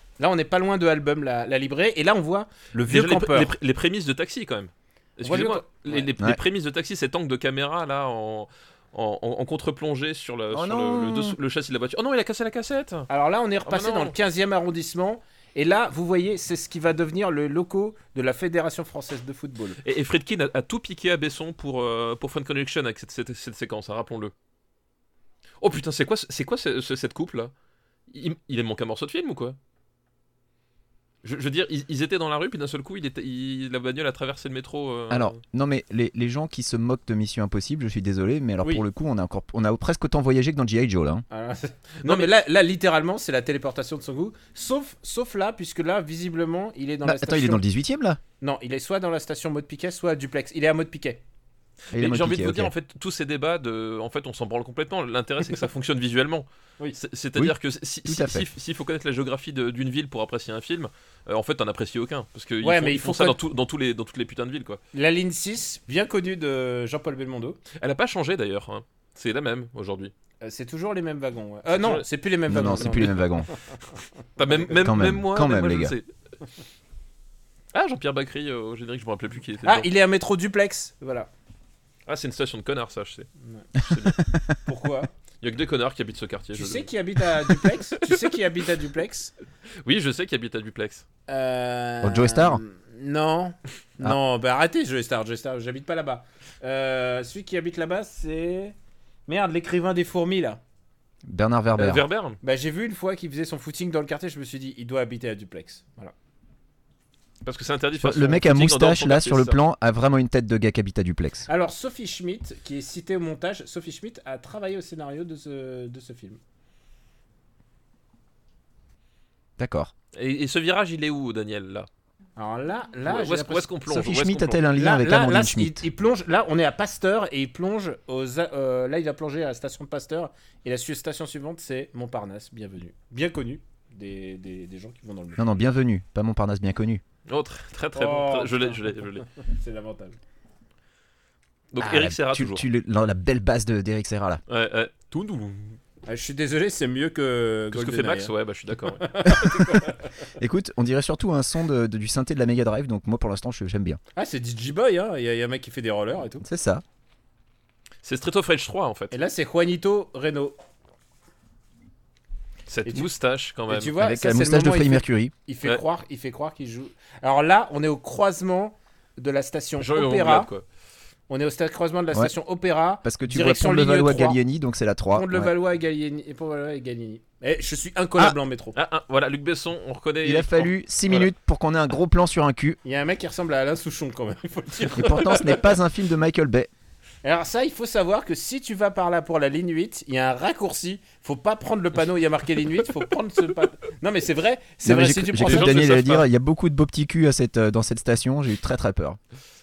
Là, on n'est pas loin de Album, la, la libraie. Et là, on voit le vieux Déjà, les, campeur. les pr- les prémices de taxi quand même. Excusez-moi. Ouais. Les, les- Ouais. les prémices de taxi, cet angle de caméra là en, en, en- en contre-plongée sur, le, Oh sur non. le, le dessous- le châssis de la voiture. Oh non, il a cassé la cassette. Alors là, on est repassé Oh, non. dans le 15e arrondissement. Et là, vous voyez, c'est ce qui va devenir le loco de la Fédération Française de Football. Et, et Friedkin a, a tout piqué à Besson pour, euh, pour Fun Connection avec cette, cette- cette séquence, hein, rappelons-le. Oh putain, c'est quoi, ce- c'est quoi ce- ce- cette coupe là il, il manque un morceau de film ou quoi je, je veux dire, ils, ils étaient dans la rue, puis d'un seul coup, il était, il- la bagnole a traversé le métro. euh, Alors, non mais les, les gens qui se moquent de Mission Impossible, je suis désolé, mais alors Oui. pour le coup, on a encore, on a presque autant voyagé que dans G.I. Joe là. hein. Alors, Ah. non, mais là, là, littéralement, c'est la téléportation de son goût. Sauf, sauf là, puisque là, visiblement, il est dans Bah, la attends, station. il est dans le 18 e là Non, il est soit dans la station mode piquet, soit à duplex. Il est à mode piquet. Ah, il est Mais dans le J'ai envie de piquet, vous ok. dire, en fait, tous ces débats, de, en fait, on s'en branle complètement. L'intérêt, c'est que ça fonctionne visuellement. Oui. C'est- C'est-à-dire que si- tout si- à si- fait. s'il faut connaître la géographie de- d'une ville pour apprécier un film, euh, en fait, t'en apprécies aucun. Parce que ils Ouais, font- mais ils il font faut ça dans, conna- tout- dans tous les, dans toutes les putains de villes, quoi. La ligne 6, bien connue de Jean-Paul Belmondo. Elle a pas changé d'ailleurs. hein. C'est la même aujourd'hui. Euh, C'est toujours les mêmes wagons. ouais. Euh, C'est non, toujours- c'est plus les mêmes Non, wagons. non, c'est plus les mêmes wagons. Enfin, même, même, Ah, Quand même, moi, quand même, moi, les je gars. sais. Ah, Jean-Pierre Bacry euh, au générique, je me rappelais plus qui était. Ah, dedans. il est à métro duplex. Voilà. Ah, c'est une station de connards, ça, je sais. Pourquoi Il y a que des connards qui habitent ce quartier. Tu je le- sais qui habite à duplex Tu sais qui habite à duplex Oui, je sais qu'il habite à Duplex. euh... Oh, Joey Star Non. Ah. Non, bah arrêtez, Joe Star, Joe Star, j'habite pas là-bas. Euh, celui qui habite là-bas, c'est. Merde, l'écrivain des fourmis là. Bernard Werber. Euh, Verber Bah j'ai vu une fois qu'il faisait son footing dans le quartier, je me suis dit, il doit habiter à duplex. Voilà. Parce que c'est interdit de Tu vois, faire le son mec à footing dans- dans moustache son là quartier, sur le c'est ça. plan a vraiment une tête de gars qui habite à duplex. Alors Sophie Schmidt, qui est citée au montage, Sophie Schmidt a travaillé au scénario de ce, de ce film. D'accord. Et, et ce virage, il est où, Daniel, là Alors là, là, Où j'ai est-ce où est-ce qu'on plonge Où Sophie est-ce qu'on Schmitt plonge a-t-elle un lien là, avec là, Amandine là, Schmitt il, il plonge. Là, on est à Pasteur et il plonge aux. a- euh, là, il a plongé à la station de Pasteur et la su- station suivante, c'est Montparnasse. Bienvenue, bien connu des, des, des gens qui vont dans le mur. Non, non, bienvenue, pas Montparnasse bien connu. Oh, tr- très très bon. Oh, Très- Je l'ai, putain. je l'ai, je l'ai. C'est l'avantage. Donc Ah, Eric Serra tu- toujours. tu le- la, la belle base de- d'Eric Serra là. Ouais, ouais. Tout doux. Ah, je suis désolé, c'est mieux que. Qu'est-ce que GoldenEye, fait Max hein. Ouais, bah je suis d'accord. ouais. Écoute, on dirait surtout un son de, de- du synthé de la Mega Drive, donc moi pour l'instant je- j'aime bien. Ah, c'est DJ Boy, hein. Il y, a- il y a un mec qui fait des rollers et tout. C'est ça. C'est Street of Rage 3 en fait. Et là, c'est Juanito Reno. Cette et tu- moustache quand Et même. tu vois, avec ça, la c'est le moustache de moment, il Freddie fait- Mercury. Il fait Ouais. croire, il fait croire qu'il joue. Alors là, on est au croisement de la station Jean-Yves Opéra. Anglade, quoi. On est au sta- croisement de la Ouais. station Opéra. Parce que tu Direction vois Pont de ligne Valois 3. Gallieni, donc c'est la 3. Pont de ouais. Levallois et Gallieni. Et Pont de Levallois et Gallieni. Eh, je suis incollable en métro. Ah, ah, voilà, Luc Besson, on reconnaît. Il a fallu 6 Voilà. minutes pour qu'on ait un gros plan sur un cul. Il y a un mec qui ressemble à Alain Souchon quand même, il faut le dire. Et pourtant, ce n'est pas un film de Michael Bay. Alors ça, il faut savoir que si tu vas par là pour la ligne 8, il y a un raccourci. Faut pas prendre le panneau, il y a marqué ligne 8, faut prendre ce panneau. Non mais c'est vrai, c'est Non, mais J'ai vrai. Si tu j'ai prends cru ça, les que gens ne le Daniel allait savent dire pas. il y a beaucoup de beaux petits culs à cette, euh, dans cette station, j'ai eu très très peur.